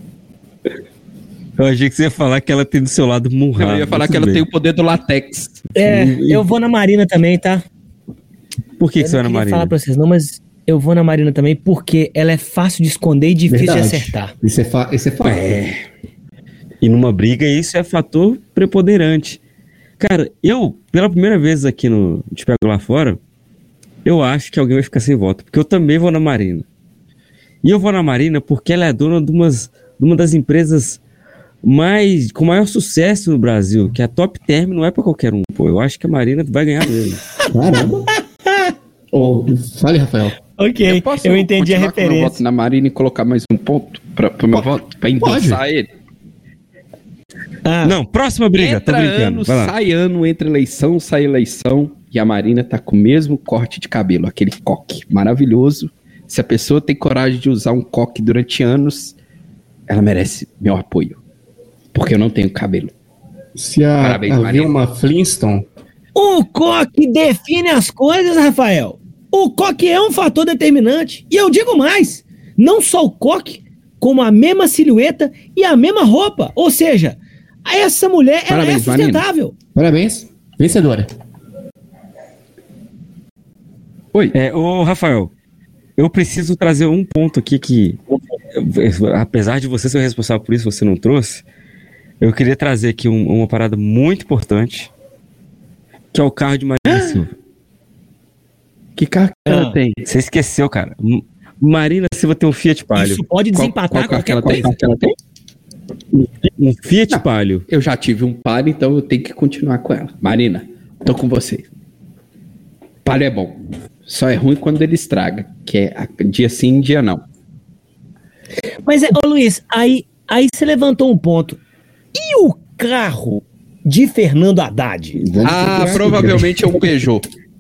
Eu achei que você ia falar que ela tem do seu lado Ah, murrado. Eu ia falar que ela tem o poder do latex. É, eu vou na Marina também, tá? Por que, que você vai na não queria Marina? falar pra vocês não, mas eu vou na Marina também porque ela é fácil de esconder e difícil Verdade. de acertar. Isso é, fa isso é fato. E numa briga, isso é fator preponderante. Cara, eu, pela primeira vez aqui no Te Pego Lá Fora, eu acho que alguém vai ficar sem voto, porque eu também vou na Marina. E eu vou na Marina porque ela é dona de, umas, de uma das empresas mais com maior sucesso no Brasil, que a Top Term não é pra qualquer um, pô. Eu acho que a Marina vai ganhar mesmo. Caramba. Ô, fale, Rafael. Ok, eu, posso entendi a continuar com o meu referência. voto na Marina e colocar mais um ponto pra- pro meu voto? Pra endossar ele? Ah, Não, próxima briga, Entra tá brincando. ano, vai lá. sai ano, entra eleição, sai eleição. E a Marina tá com o mesmo corte de cabelo, aquele coque maravilhoso. Se a pessoa tem coragem de usar um coque durante anos, ela merece meu apoio. Porque eu não tenho cabelo. Se a, Parabéns, a Marina. Vilma Flintstone O coque define as coisas, Rafael. O coque é um fator determinante. E eu digo mais: não só o coque, como a mesma silhueta e a mesma roupa. Ou seja, essa mulher ela é Parabéns, Marina. sustentável. Parabéns, vencedora. Oi. É, ô Rafael, eu preciso trazer um ponto aqui que, eh, apesar de você ser o responsável por isso, você não trouxe. Eu queria trazer aqui um- uma parada muito importante, que é o carro de Marina Silva. Que carro que Ah, ela Ah. tem? Você esqueceu, cara. M- Marina Silva tem um Fiat Palio. Isso pode Qual- desempatar qual carro que é qualquer coisa. ela tem? Qual carro que ela tem? Um Fiat Palio. Eu já tive um palio, então eu tenho que continuar com ela. Marina, tô com você. Palio é bom. Só é ruim quando ele estraga, que é a- dia sim, dia não. Mas, é, ô Luiz, aí, aí você levantou um ponto. E o carro de Fernando Haddad? Vamos Ah, procurar. provavelmente é um Peugeot.